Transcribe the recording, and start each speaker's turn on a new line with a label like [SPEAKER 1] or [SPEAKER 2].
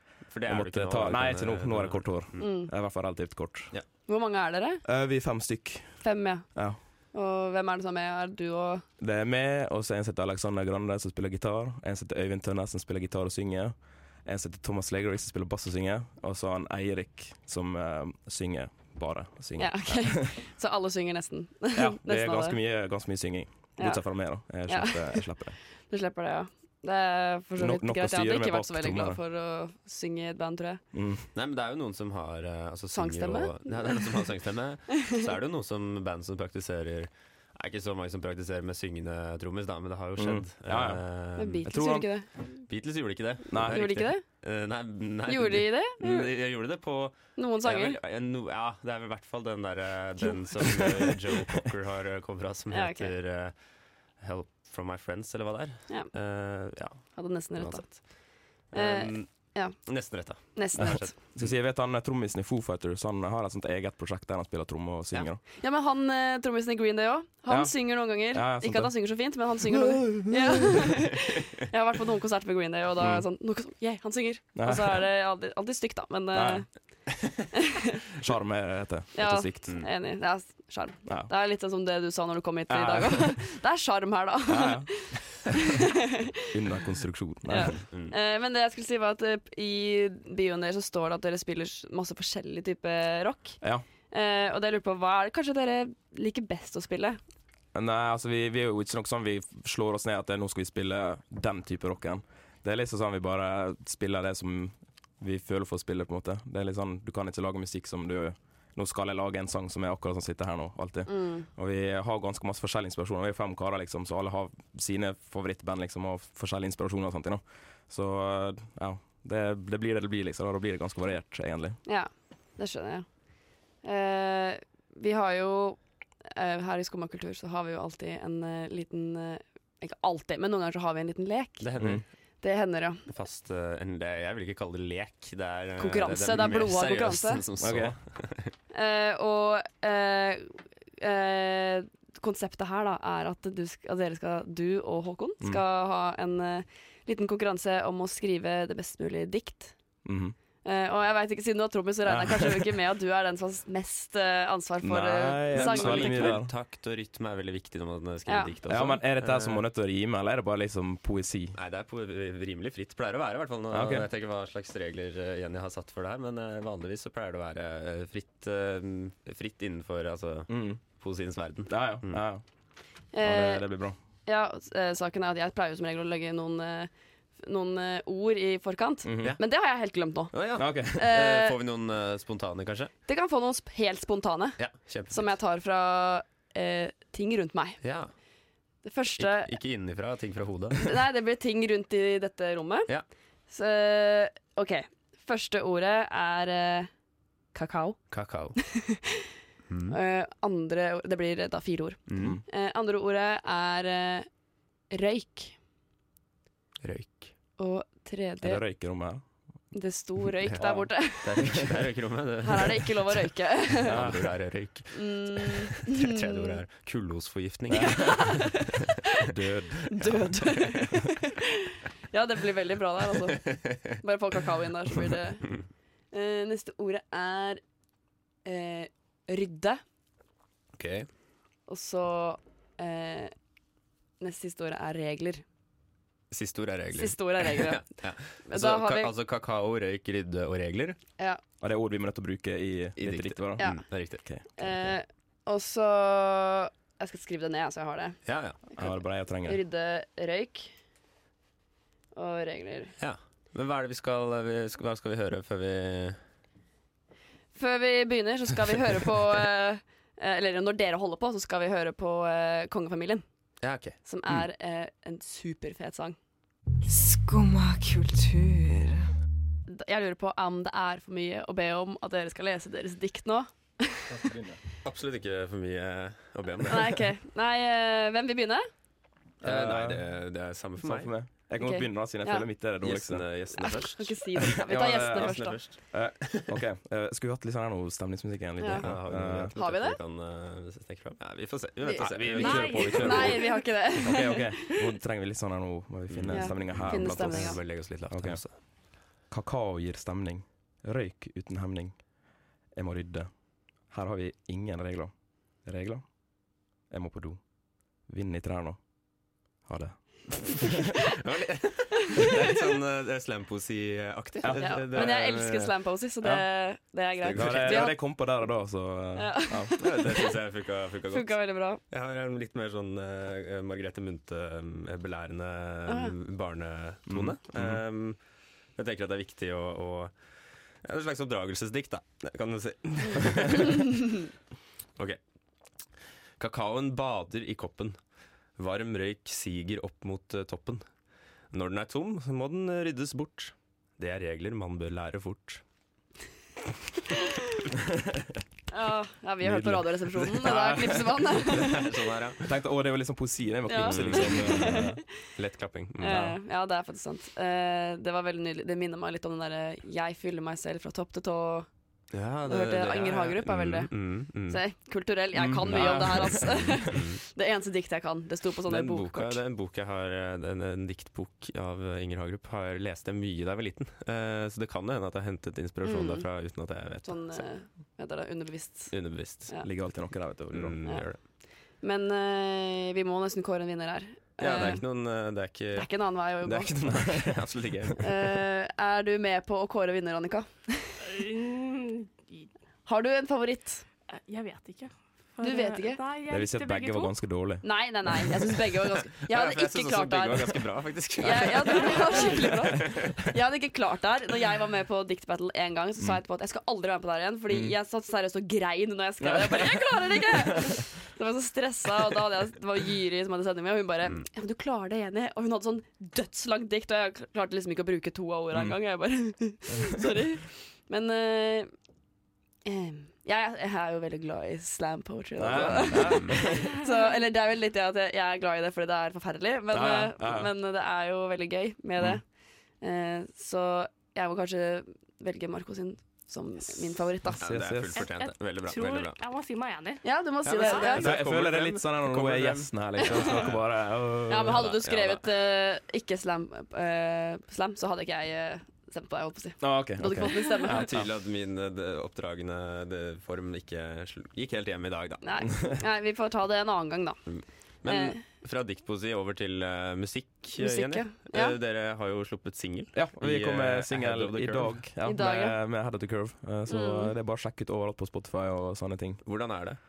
[SPEAKER 1] For det
[SPEAKER 2] jeg
[SPEAKER 1] er du
[SPEAKER 2] måtte
[SPEAKER 1] ikke nå.
[SPEAKER 2] ta
[SPEAKER 1] du
[SPEAKER 2] Nei,
[SPEAKER 1] kan-
[SPEAKER 2] ikke nå. Nå er det kort hår.
[SPEAKER 3] Mm.
[SPEAKER 2] Jeg er I hvert fall relativt kort.
[SPEAKER 3] Hvor mange er dere?
[SPEAKER 2] Eh, vi er fem stykk.
[SPEAKER 3] Fem, ja.
[SPEAKER 2] Ja.
[SPEAKER 3] Og hvem er det som er med? Er det du og
[SPEAKER 2] Det er meg, og så en som heter Alexander Grande, som spiller gitar. En som heter Øyvind Tønnes, som spiller gitar og synger. En som heter Thomas Legery, som spiller bass og synger. Og så har han Eirik, som eh, synger bare. Synger.
[SPEAKER 3] Ja, ok. Så alle synger nesten.
[SPEAKER 2] Ja, det
[SPEAKER 3] Nesten
[SPEAKER 2] er
[SPEAKER 3] alle.
[SPEAKER 2] ganske mye, ganske mye synging.
[SPEAKER 3] Ja.
[SPEAKER 2] Bortsett fra meg, da. Jeg
[SPEAKER 3] Ja.
[SPEAKER 2] slipper, jeg slipper det.
[SPEAKER 3] Du slipper det, ja. Det er for så
[SPEAKER 2] No-
[SPEAKER 3] vidt
[SPEAKER 2] nok
[SPEAKER 3] greit.
[SPEAKER 2] å
[SPEAKER 3] Jeg
[SPEAKER 2] styre
[SPEAKER 3] hadde
[SPEAKER 2] med
[SPEAKER 3] ikke vært så
[SPEAKER 2] bak
[SPEAKER 3] veldig glad
[SPEAKER 2] trommene.
[SPEAKER 3] for å synge i et band, tror jeg.
[SPEAKER 2] Mm.
[SPEAKER 1] Nei, men det er jo noen som har eh, altså, synger
[SPEAKER 3] Sangstemme?
[SPEAKER 1] Og, Nei, det er noen som har sangstemme. Så er det jo noen som band som praktiserer Det er ikke så mange som praktiserer med syngende trommis, da, men det har jo
[SPEAKER 2] Mm.
[SPEAKER 1] skjedd.
[SPEAKER 2] Ja,
[SPEAKER 1] Eh,
[SPEAKER 3] Men Beatles
[SPEAKER 2] tror
[SPEAKER 3] gjorde
[SPEAKER 2] han-
[SPEAKER 3] ikke det.
[SPEAKER 1] Beatles gjorde ikke det.
[SPEAKER 2] Nei.
[SPEAKER 1] er
[SPEAKER 3] Gjorde de
[SPEAKER 1] riktig.
[SPEAKER 3] ikke det?
[SPEAKER 1] Eh, nei, nei,
[SPEAKER 3] Gjorde de det?
[SPEAKER 1] Mm, Jeg gjorde det på
[SPEAKER 3] Noen
[SPEAKER 1] det er
[SPEAKER 3] sanger?
[SPEAKER 1] vel- eh, no- Ja, det er vel i hvert fall den der eh, Den som eh, Joe Cocker har eh, kommet fra, som
[SPEAKER 3] Ja, ok.
[SPEAKER 1] heter eh, Help From My Friends, eller hva det er.
[SPEAKER 3] Ja.
[SPEAKER 1] Eh, ja
[SPEAKER 3] Hadde nesten rett. da.
[SPEAKER 1] uansett.
[SPEAKER 3] Eh,
[SPEAKER 1] Um,
[SPEAKER 3] ja.
[SPEAKER 1] Nesten rett, da.
[SPEAKER 3] Nesten rett.
[SPEAKER 2] Skal jeg si, jeg vet han eh, trommisen i Foo Fighters han har et sånt eget prosjekt der han spiller tromme og synger.
[SPEAKER 3] Ja, men han eh, trommisen i Green Day òg. Han
[SPEAKER 2] Ja.
[SPEAKER 3] synger noen ganger.
[SPEAKER 2] Ja, ja, sant
[SPEAKER 3] ikke at han synger så fint, men han synger noen ganger. Ja. jeg har vært på noen konserter med Green Day, og da
[SPEAKER 2] Mm.
[SPEAKER 3] er det sånn noe sånn, yeah, han synger.
[SPEAKER 2] Ja.
[SPEAKER 3] Og så er det aldri, aldri stygt, da, men eh,
[SPEAKER 2] da. Sjarm er det eh, heter.
[SPEAKER 3] Ja.
[SPEAKER 2] Ikke sikt.
[SPEAKER 1] Mm.
[SPEAKER 3] jeg er enig. Det er sjarm.
[SPEAKER 2] Mm. Ja.
[SPEAKER 3] Det er litt sånn som det du sa når du kom hit i
[SPEAKER 2] Ja.
[SPEAKER 3] dag òg. det er sjarm her, da.
[SPEAKER 2] Ja, ja. Under konstruksjon. Nei.
[SPEAKER 3] Ja.
[SPEAKER 1] Mm.
[SPEAKER 3] Eh, men det jeg skulle si var at eh, i bioen deres så står det at dere spiller s- masse forskjellig type rock.
[SPEAKER 2] Ja.
[SPEAKER 3] Eh, og det jeg lurer på, hva er det kanskje dere liker best å spille?
[SPEAKER 2] Nei, altså vi, vi er jo ikke noe sånn vi slår oss ned at eh, nå skal vi spille den type rocken. Det er liksom sånn vi bare spiller det som vi føler for å spille, på en måte. Det er litt sånn, Du kan ikke lage musikk som du Nå skal jeg lage en sang som er akkurat sånn som sitter her nå, alltid. Og vi har ganske masse forskjellig inspirasjon. Vi er fem karer, liksom, så alle har sine favorittband liksom, og forskjellig inspirasjon og sånt. You know. Så eh, ja. Det, det blir det det blir, liksom. og Da blir det ganske variert, egentlig.
[SPEAKER 3] Ja, det skjønner jeg. Eh, vi har jo eh, Her i Skumma kultur så har vi jo alltid en eh, liten eh, Ikke alltid, men noen ganger så har vi en liten lek.
[SPEAKER 1] Det hender.
[SPEAKER 2] Mm.
[SPEAKER 3] Det hender, ja.
[SPEAKER 1] Fast eh, en, det, Jeg vil ikke kalle det lek. Det er, eh,
[SPEAKER 3] Konkurranse, det er
[SPEAKER 1] mer
[SPEAKER 3] blodhard
[SPEAKER 1] seriøst
[SPEAKER 3] konkurranse.
[SPEAKER 1] enn Som så.
[SPEAKER 2] Ok.
[SPEAKER 3] Eh, og eh, eh, konseptet her da er at, du, sk- at dere skal, du og Håkon
[SPEAKER 2] Mm.
[SPEAKER 3] skal ha en eh, liten konkurranse om å skrive det best mulige dikt.
[SPEAKER 2] Mhm.
[SPEAKER 3] Eh, og jeg vet ikke, Siden du har trommis, så regner jeg kanskje ikke med at du er den som har mest eh, ansvar for
[SPEAKER 2] Nei,
[SPEAKER 3] uh,
[SPEAKER 2] jeg er ikke så veldig mye
[SPEAKER 3] sangene.
[SPEAKER 2] der.
[SPEAKER 1] Vel, Takt og rytme er veldig viktig når man eh, skriver
[SPEAKER 3] Ja.
[SPEAKER 1] dikt. Også.
[SPEAKER 2] Ja, men Er dette her som
[SPEAKER 1] Eh,
[SPEAKER 2] må nødt til å rime, eller er det bare liksom poesi?
[SPEAKER 1] Nei, det er på, rimelig fritt. Pleier å være, i hvert fall. Nå,
[SPEAKER 2] Ja, ok.
[SPEAKER 1] Jeg vet ikke hva slags regler eh, Jenny har satt for det her, men eh, vanligvis så pleier det å være eh, fritt, eh, fritt innenfor altså,
[SPEAKER 2] Mm.
[SPEAKER 1] poesiens verden.
[SPEAKER 2] Ja, ja.
[SPEAKER 1] Mm.
[SPEAKER 2] ja, ja. ja
[SPEAKER 3] Eh,
[SPEAKER 2] det, det blir bra.
[SPEAKER 3] ja, eh, saken er at jeg pleier jo som regel å legge noen, eh, noen eh, ord i forkant.
[SPEAKER 2] Mhm.
[SPEAKER 1] Ja.
[SPEAKER 3] Men det har jeg helt glemt nå.
[SPEAKER 1] Å ja.
[SPEAKER 2] Ja, ok.
[SPEAKER 1] Eh,
[SPEAKER 3] Eh,
[SPEAKER 1] Får vi noen eh, spontane, kanskje?
[SPEAKER 3] det kan få noen sp- helt spontane,
[SPEAKER 1] Ja, kjempefint.
[SPEAKER 3] som jeg tar fra eh, ting rundt meg.
[SPEAKER 1] ja.
[SPEAKER 3] Det første
[SPEAKER 1] Ikke, ikke innenfra, ting fra hodet.
[SPEAKER 3] Nei, det blir ting rundt i dette rommet.
[SPEAKER 1] Ja.
[SPEAKER 3] Så, OK. Første ordet er eh, kakao.
[SPEAKER 1] Kakao.
[SPEAKER 3] Eh, andre ord- Det blir da fire ord.
[SPEAKER 1] Mm.
[SPEAKER 3] Eh, andre ordet er eh, røyk.
[SPEAKER 1] Røyk.
[SPEAKER 3] Og
[SPEAKER 2] Er
[SPEAKER 3] tredje
[SPEAKER 2] det røyk i rommet her?
[SPEAKER 3] Det sto røyk
[SPEAKER 1] Ja.
[SPEAKER 3] der borte.
[SPEAKER 1] Det er røyk- det er røykerommet. Det.
[SPEAKER 3] Her er det ikke lov å røyke.
[SPEAKER 1] Andre ord er røyk.
[SPEAKER 3] Mm,
[SPEAKER 1] Tredje ordet er kullosforgiftning.
[SPEAKER 2] Død.
[SPEAKER 3] død. ja, det blir veldig bra der, altså. Bare få kakao inn der, så blir det Eh, Neste ordet er eh, rydde.
[SPEAKER 1] Ok.
[SPEAKER 3] Og så eh, Neste siste ordet er regler.
[SPEAKER 1] Siste ord er regler.
[SPEAKER 3] Siste ordet er regler, ja.
[SPEAKER 1] Ja.
[SPEAKER 3] Men
[SPEAKER 1] Så,
[SPEAKER 3] da har
[SPEAKER 1] ka
[SPEAKER 3] vi
[SPEAKER 1] altså kakao, røyk, rydde og regler.
[SPEAKER 3] ja,
[SPEAKER 2] Og det er ord vi må nødt til å bruke i, I
[SPEAKER 1] diktet.
[SPEAKER 2] dette diktet. vårt, da?
[SPEAKER 3] Ja.
[SPEAKER 1] Mm, det er riktig.
[SPEAKER 2] Ok, ok,
[SPEAKER 3] eh, Og så Jeg skal skrive det ned, så jeg har det.
[SPEAKER 1] Ja, ja.
[SPEAKER 2] ok. Ja, det er bare jeg trenger. det.
[SPEAKER 3] Rydde røyk og regler.
[SPEAKER 1] ja. Men hva er det vi skal, eh, vi skal Hva skal vi høre før vi
[SPEAKER 3] Før vi begynner, så skal vi høre på eh, Eller når dere holder på, så skal vi høre på eh, Kongefamilien.
[SPEAKER 1] Ja, ok.
[SPEAKER 3] Som er eh, en superfet sang.
[SPEAKER 4] Skumma kultur.
[SPEAKER 3] D- Jeg lurer på om det er for mye å be om at dere skal lese deres dikt nå.
[SPEAKER 1] Absolutt ikke for mye å be om. Det.
[SPEAKER 3] Nei, ok. Nei, eh, hvem vil begynne?
[SPEAKER 1] Eh, nei, det, det er samme for
[SPEAKER 2] Samme
[SPEAKER 1] meg.
[SPEAKER 2] for meg. Jeg kan
[SPEAKER 3] Ok.
[SPEAKER 2] godt begynne, da, siden jeg
[SPEAKER 3] Ja.
[SPEAKER 2] føler mitt er det dårligste.
[SPEAKER 1] Gjestene, gjestene
[SPEAKER 3] Kan
[SPEAKER 1] først.
[SPEAKER 3] ikke si det. Vi
[SPEAKER 2] Ja,
[SPEAKER 3] tar
[SPEAKER 2] det-
[SPEAKER 3] gjestene først,
[SPEAKER 1] Gjestene
[SPEAKER 3] da.
[SPEAKER 1] først.
[SPEAKER 2] Ok, eh, Skulle vi hatt litt sånn her noe stemningsmusikk igjen? Litt,
[SPEAKER 3] Ja.
[SPEAKER 1] Ja, har, vi noe
[SPEAKER 2] Eh,
[SPEAKER 1] greit?
[SPEAKER 3] Har vi det?
[SPEAKER 1] Vi, kan, eh, snakke fram. Nei, vi får se. Vi, vet
[SPEAKER 3] Vi-
[SPEAKER 1] og se.
[SPEAKER 2] vi-
[SPEAKER 1] vi kjører på. Vi kjører
[SPEAKER 3] Nei,
[SPEAKER 1] på.
[SPEAKER 3] vi har ikke det.
[SPEAKER 2] eh, ok, ok. Nå trenger vi litt sånn her nå må vi finne
[SPEAKER 3] Ja,
[SPEAKER 2] stemninga her.
[SPEAKER 3] finne
[SPEAKER 2] blant oss.
[SPEAKER 1] Vi
[SPEAKER 3] stemninga.
[SPEAKER 1] må bare legge oss litt lavt altså.
[SPEAKER 2] Ok.
[SPEAKER 1] her også.
[SPEAKER 2] Kakao gir stemning. Røyk uten hemning. Jeg må rydde. Her har vi ingen regler. Regler? Jeg må på do. Vind i trærne. Ha det.
[SPEAKER 1] Det er litt sånn uh, slampoesi-aktig. Det-
[SPEAKER 3] Ja.
[SPEAKER 1] det- det
[SPEAKER 3] Men jeg
[SPEAKER 1] er-
[SPEAKER 3] elsker slam poesy, så det, det er greit.
[SPEAKER 1] Det
[SPEAKER 2] Ja, det,
[SPEAKER 1] Vi
[SPEAKER 2] ja,
[SPEAKER 3] har-
[SPEAKER 2] det kom på der og da, så eh,
[SPEAKER 3] Ja.
[SPEAKER 2] ja.
[SPEAKER 1] Ja, Det syns jeg funka, funka godt.
[SPEAKER 3] Funka veldig bra.
[SPEAKER 1] Jeg har en litt mer sånn eh, Margrethe Munthe-belærende mm,
[SPEAKER 3] ja.
[SPEAKER 1] barnetone. Um, jeg tenker at det er viktig å, å ja, det er Et slags oppdragelsesdikt, da, det kan du si. ok. Kakaoen bader i koppen. Varm røyk siger opp mot eh, toppen. Når den er tom, så må den eh, ryddes bort. Det er regler man bør lære fort.
[SPEAKER 3] Ja, ja, vi har hørt på
[SPEAKER 2] Nydelig.
[SPEAKER 3] Radioresepsjonen, og da knipser man.
[SPEAKER 1] Det er sånn her, ja.
[SPEAKER 2] Jeg tenkte å, det var liksom poesi. Det var
[SPEAKER 3] Ja.
[SPEAKER 2] knipse, liksom. eh,
[SPEAKER 1] Lett klapping. Mm.
[SPEAKER 3] Eh, Ja, det er faktisk sant. Eh, Det var veldig nydelig. Det minner meg litt om den derre 'jeg fyller meg selv fra topp til tå'.
[SPEAKER 1] Ja,
[SPEAKER 3] Du hørte Anger Hagerup er vel det.
[SPEAKER 1] Mm, mm, mm.
[SPEAKER 3] Se, kulturell. Jeg kan mye om det her, altså. Det eneste diktet jeg kan. Det sto på sånne
[SPEAKER 1] Den boka,
[SPEAKER 3] bokkort.
[SPEAKER 1] den boka jeg har, eh, den, en diktbok av eh, Inger Hagerup, har leste jeg mye da jeg var liten. Eh, så det kan jo hende at jeg har hentet inspirasjon
[SPEAKER 3] Mm.
[SPEAKER 1] derfra uten at jeg vet det.
[SPEAKER 3] Sånn, eh, hva heter det, underbevisst.
[SPEAKER 1] Underbevisst.
[SPEAKER 3] Ja.
[SPEAKER 2] Ligger alltid noe der, vet du.
[SPEAKER 1] Mm,
[SPEAKER 3] Ja.
[SPEAKER 1] gjør det.
[SPEAKER 3] Men eh, vi må nesten kåre en vinner her.
[SPEAKER 1] ja, det
[SPEAKER 3] Eh,
[SPEAKER 1] er ikke noen eh, Det er ikke,
[SPEAKER 3] det er ikke en annen vei å
[SPEAKER 1] det
[SPEAKER 3] gå.
[SPEAKER 1] er ikke noen, Absolutt ikke.
[SPEAKER 3] Eh, er du med på å kåre vinner, Annika?
[SPEAKER 5] Mm,
[SPEAKER 3] Har du en favoritt?
[SPEAKER 5] Jeg vet ikke. eh,
[SPEAKER 3] Du vet ikke?
[SPEAKER 5] Nei, jeg
[SPEAKER 2] Det vil si
[SPEAKER 5] likte
[SPEAKER 2] at begge var ganske dårlige.
[SPEAKER 3] Nei, nei, nei. Jeg syns begge var ganske Jeg
[SPEAKER 1] Ja, for
[SPEAKER 3] hadde ikke
[SPEAKER 1] synes også
[SPEAKER 3] klart det
[SPEAKER 1] begge var
[SPEAKER 3] her.
[SPEAKER 1] ganske bra, faktisk.
[SPEAKER 3] Jeg, jeg, hadde- det var skikkelig bra. jeg hadde ikke klart det her. Når jeg var med på Diktbattle én gang, så sa jeg etterpå at jeg skal aldri være med på det her igjen. Fordi jeg satt seriøst og grein når jeg skrev det. Jeg bare, jeg klarer det ikke! Så jeg var så stressa, og da hadde jeg, det var Jyri som hadde sending med, og hun bare ja, men 'Du klarer det, Jenny.' Og hun hadde sånn dødslangt dikt, og jeg klarte liksom ikke å bruke to av ordene engang. Jeg bare Sorry. Men eh, eh, jeg, jeg er jo veldig glad i slam poetry. Da, så. Så, eller det er vel litt det at jeg, jeg er glad i det fordi det er forferdelig, men,
[SPEAKER 2] Ja, ja, ja, ja.
[SPEAKER 3] eh, men det er jo veldig gøy med det. Eh, så jeg må kanskje velge Marco sin som min favoritt, da.
[SPEAKER 1] Ja, det er fullt
[SPEAKER 5] Jeg- jeg
[SPEAKER 1] fortjent. det. Veldig bra.
[SPEAKER 5] tror
[SPEAKER 1] Veldig bra.
[SPEAKER 5] Jeg må si meg enig.
[SPEAKER 3] Ja, du må si det.
[SPEAKER 1] men så-
[SPEAKER 3] Ja.
[SPEAKER 2] Jeg,
[SPEAKER 1] det kommer
[SPEAKER 2] føler det er
[SPEAKER 1] frem.
[SPEAKER 2] litt sånn her når
[SPEAKER 1] Kommer
[SPEAKER 2] hun er
[SPEAKER 1] frem.
[SPEAKER 2] gjesten her, liksom. Så dere bare øh.
[SPEAKER 3] ja, men hadde du
[SPEAKER 1] Ja, da, ja, da.
[SPEAKER 3] skrevet eh, ikke slam, eh, slam, så hadde ikke jeg eh, stemt på deg, holdt på å si.
[SPEAKER 2] Ah, ok,
[SPEAKER 3] Du hadde ikke
[SPEAKER 2] ok.
[SPEAKER 3] fått min stemme.
[SPEAKER 1] Det er tydelig at min eh, det- oppdragende det- form ikke sl- gikk helt hjem i dag, da.
[SPEAKER 3] Nei. Nei, vi får ta det en annen gang, da.
[SPEAKER 1] Men
[SPEAKER 3] Eh.
[SPEAKER 1] fra diktpoesi over til eh, musikk, eh,
[SPEAKER 3] Musikk,
[SPEAKER 1] Jenny.
[SPEAKER 3] ja.
[SPEAKER 1] Eh, dere har jo sluppet singel.
[SPEAKER 2] Ja, vi
[SPEAKER 1] I,
[SPEAKER 2] kom
[SPEAKER 1] eh,
[SPEAKER 2] med
[SPEAKER 1] Head of
[SPEAKER 2] singel
[SPEAKER 1] the
[SPEAKER 2] i
[SPEAKER 1] Curve.
[SPEAKER 2] dag, ja,
[SPEAKER 3] I dag, ja.
[SPEAKER 2] med, med Head of the Curve. Eh, Så
[SPEAKER 3] Mm.
[SPEAKER 2] det er bare å sjekke ut overalt på Spotify og sånne ting.
[SPEAKER 1] Hvordan er det?